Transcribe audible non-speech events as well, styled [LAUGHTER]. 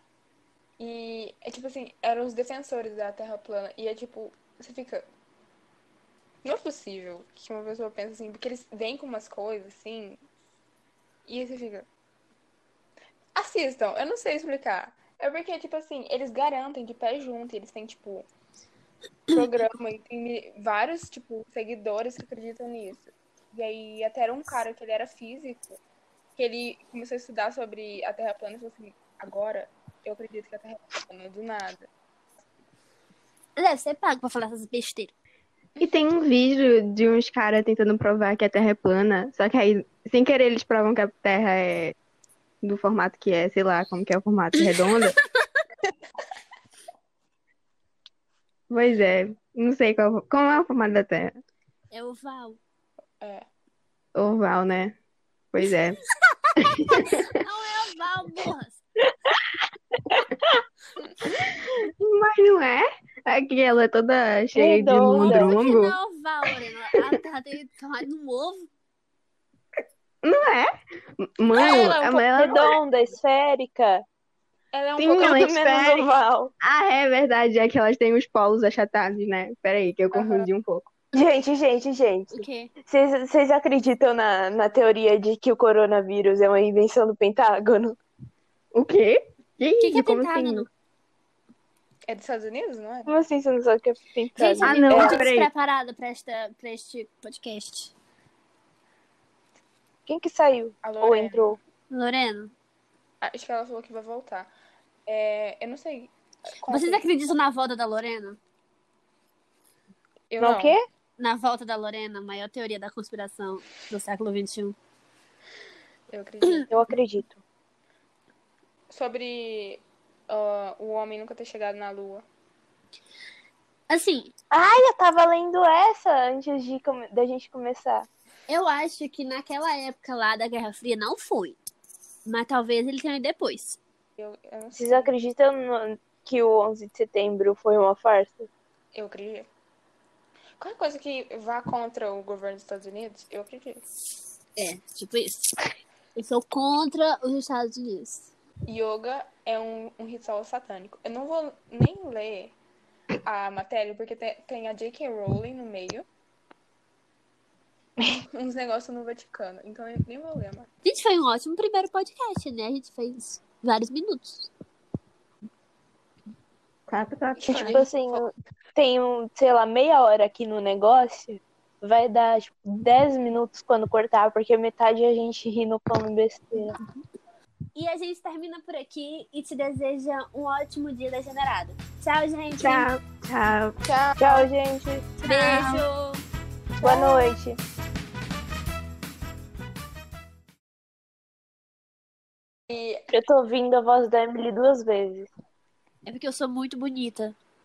E é tipo assim, eram os defensores da Terra Plana. E é tipo, você fica. Não é possível que uma pessoa pense assim, porque eles vêm com umas coisas assim. E aí você fica. Assistam, eu não sei explicar. É porque, tipo assim, eles garantem de pé junto, e eles têm, tipo, programa e tem mi- vários, tipo, seguidores que acreditam nisso. E aí até era um cara que ele era físico, que ele começou a estudar sobre a Terra plana e falou assim, agora eu acredito que a Terra é plana, do nada. Deve ser é pago pra falar essas besteiras. E tem um vídeo de uns caras tentando provar que a Terra é plana, só que aí, sem querer, eles provam que a Terra é do formato que é, sei lá, como que é o formato redonda. Pois é, não sei qual, como é o formato da Terra. É o Val. É. Oval, né? Pois é. É o Val, [LAUGHS] burras. Mas não é? Aqui ela é toda cheia de Redonda. Por que lombrombo. não é o Val, Lorena? A Terra tem tomado um ovo. Não é? Mano, Ela é um a né? mãe- Redonda, esférica. Ela é um Sim, pouco... ela é Muito menos esférica. oval. Ah, é verdade, é que elas têm os polos achatados, né? Peraí, que eu confundi um pouco. Gente, gente, gente. O [LAUGHS] quê? Vocês vocês acreditam na, na teoria de que o coronavírus é uma invenção do Pentágono? O quê? Que O que, isso? que é Como pentágono? assim? É dos Estados Unidos, não é? Como assim você não sabe o que é Gente, Pentágono? Ah, eu não, tô muito peraí. despreparada pra, esta, pra este podcast. Quem que saiu? Alô, Ou entrou? Lorena, Acho que ela falou que vai voltar. É, eu não sei. Como vocês que- acreditam na volta da Lorena? Eu Não, o quê? Na volta da Lorena, a maior teoria da conspiração do século um. XXI. Eu acredito. Eu acredito. Sobre ah, o homem nunca ter chegado na lua. Assim, Eu tava lendo essa antes de come- da gente começar. Eu acho que naquela época lá da Guerra Fria não foi. Mas talvez ele tenha ido depois. Eu, eu não sei. Vocês acreditam no- que o 11 de setembro foi uma farsa? Eu acredito. Qualquer coisa que vá contra o governo dos Estados Unidos, eu acredito. É, tipo isso. Eu sou contra os Estados Unidos. Yoga é um, um ritual satânico. Eu não vou nem ler a matéria, porque te- tem, a J.K. Rowling no meio. [LAUGHS] Uns negócios no Vaticano. Então eu nem vou ler a matéria. Gente, foi um ótimo primeiro podcast, né? A gente fez vários minutos. Clap, clap, Gente, clap. Tipo assim, tem, um, sei lá, meia hora aqui no negócio, vai dar tipo, 10 minutos quando cortar, porque metade a gente ri no pão besteira. E a gente termina por aqui e te deseja um ótimo dia degenerado. Tchau, gente. Tchau, tchau. Tchau, gente. Beijo. Boa noite. E Eu tô ouvindo a voz da Emily duas vezes. É porque eu sou muito bonita.